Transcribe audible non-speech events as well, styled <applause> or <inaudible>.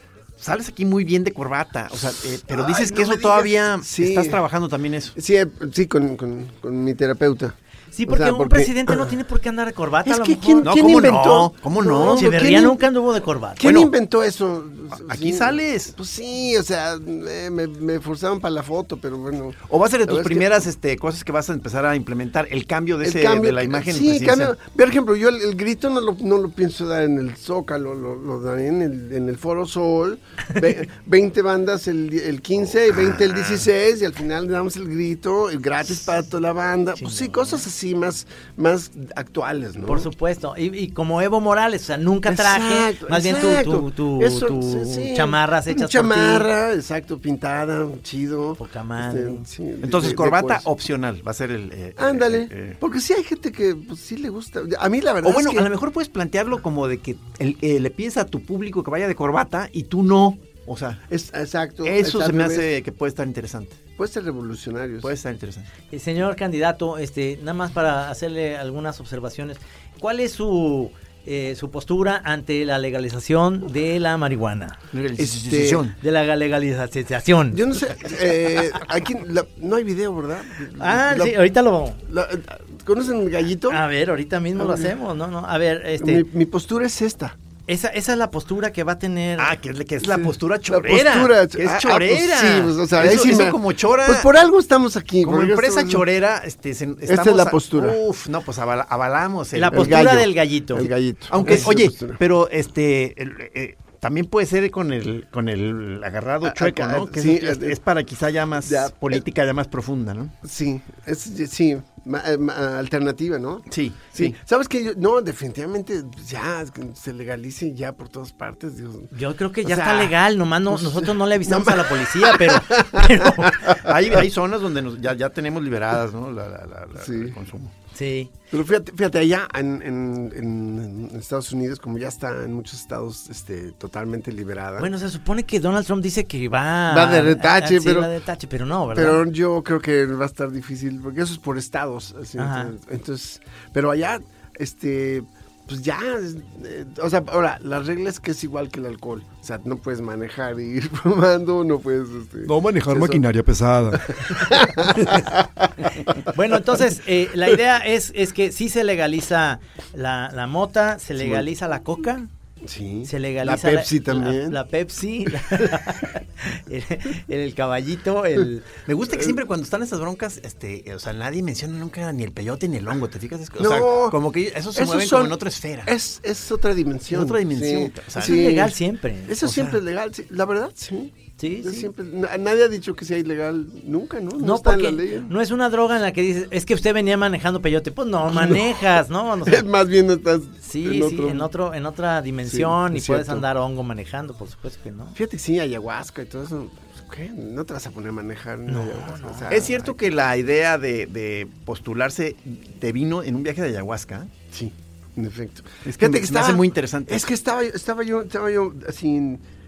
sales aquí muy bien de corbata, o sea, eh, pero Ay, dices no que me eso digas. todavía Sí. estás trabajando también eso. Sí, eh, sí con, con- con mi terapeuta. Sí, O porque sea, un presidente <clears throat> no tiene por qué andar de corbata. Es a lo que mejor. ¿quién, No, quién ¿cómo no? inventó? ¿Cómo no? pero Echeverría ¿quién in- nunca anduvo de corbata. ¿Quién Bueno, inventó eso? a- aquí sales. Pues sí, o sea, eh, me, me forzaron para la foto, pero bueno. O va a ser de La tus verdad es que- primeras este, cosas que vas a empezar a implementar, el cambio de, el ese, cambio- de la imagen Sí, presidencial. cambio. Por ejemplo, yo el, el grito no lo, no lo pienso dar en el Zócalo, lo, lo daré en el, en el Foro Sol. <laughs> Ve- 20 bandas el, di- el 15 y 20 Ah. el 16 y al final le damos el grito, el gratis para toda la banda. Pues sí, cosas así más, más actuales, ¿no? Por supuesto. Y, y como Evo Morales, o sea, nunca traje. Exacto, más bien exacto. tu, tu, tu, Eso, tu sí, sí. chamarras Tu hechas por ti. chamarra, exacto, pintada, chido. Este, Poca madre. sí, de- Entonces, de- de corbata cuerzo. opcional, va a ser el... eh, eh, Ándale, eh, eh. porque sí hay gente que pues, sí le gusta. A mí la verdad O bueno, es que... a lo mejor puedes plantearlo como de que el- eh, le pides a tu público que vaya de corbata y tú no. O sea, Es- exacto. eso es se al me revés. hace que puede estar interesante. Puede ser revolucionarios. Puede estar interesante. Eh, Señor candidato, este, nada más para hacerle algunas observaciones. ¿Cuál es su, eh, su postura ante la legalización de la marihuana? Este, Legalización. De la legalización. Yo no sé. eh, aquí la- no hay video, ¿verdad? ah, La- sí, ahorita lo. la- ¿Conocen el gallito? A ver, ahorita mismo lo Ah, bien. hacemos, ¿no? no A ver, mi, este, mi postura es esta. esa, esa es la postura que va a tener. Ah, que es, que es la Sí. postura chorera. La postura que es ah, ah, pues chorera. sí, pues, o sea, ahí eso, sí eso me- como chora. Pues por algo estamos aquí. como porque empresa estamos- chorera, este, se- es la postura. Uf, no, pues avala- avalamos. el- La el postura gallo, del gallito. El gallito. Aunque, Esa es la oye, postura. pero este, el- eh, También puede ser con el, con el agarrado Ah, chueco, ah, ¿no? Que sí, es, eh, es para quizá ya más ya, eh, política, ya más profunda, ¿no? Sí, es, sí, ma- eh, ma- alternativa, ¿no? Sí, Sí, sí. ¿sabes qué? Yo- No, definitivamente ya es que se legalice ya por todas partes. Dios. Yo creo que O ya sea, está legal, nomás no- pues, nosotros no le avisamos no a la policía, <laughs> pero, pero- <laughs> Hay, hay zonas donde nos- ya, ya tenemos liberadas, ¿no? La, la- la- la- Sí. El consumo. sí. Pero fíjate, fíjate allá en, en- en- en Estados Unidos, como ya está en muchos estados este, totalmente liberada. Bueno, se supone que Donald Trump dice que va Va de retache, Ah, sí, pero- va de retache, pero no, ¿verdad? pero yo creo que va a estar difícil, porque eso es por estados. así, Ajá. entonces, entonces, pero allá, este, pues ya, es- eh, o sea, ahora, la regla es que es igual que el alcohol. O sea, no puedes manejar y ir <laughs> fumando, no puedes... Este, No manejar eso- <laughs> maquinaria pesada. Bueno, entonces, eh, <laughs> la idea es, es que sí se legaliza la, la mota, se legaliza la coca, Sí. se legaliza... La Pepsi también. La, Pepsi, <laughs> la- el, el caballito, el... Me gusta que siempre cuando están esas broncas, este, o sea, nadie menciona nunca ni el peyote ni el hongo, ¿te fijas? Es que- O sea, No. como que eso se Esos mueven son- como en otra esfera. Es, es otra dimensión. Otra dimensión, Sí. o sea, Sí. Eso es legal siempre. Eso o siempre sea. es legal, sí. la verdad, sí. Sí, Eso sí. siempre- na- nadie ha dicho que sea ilegal, nunca, ¿no? No, No, está en la porque ley. no es una droga en la que dices, es que usted venía manejando peyote. Pues <laughs> no, manejas, ¿no? O sea, Más bien estás sí, sí, en, otro, en otra dimensión Sí, y es puedes cierto. andar hongo manejando, por supuesto que no. Fíjate, sí, ayahuasca y todo eso. pues, ¿Qué? No te vas a poner a manejar. No, ¿Es cierto que la idea de, de postularse te vino en un viaje de ayahuasca? Sí, en efecto. Es que me- se me hace muy interesante. Es que estaba, estaba yo, estaba yo así.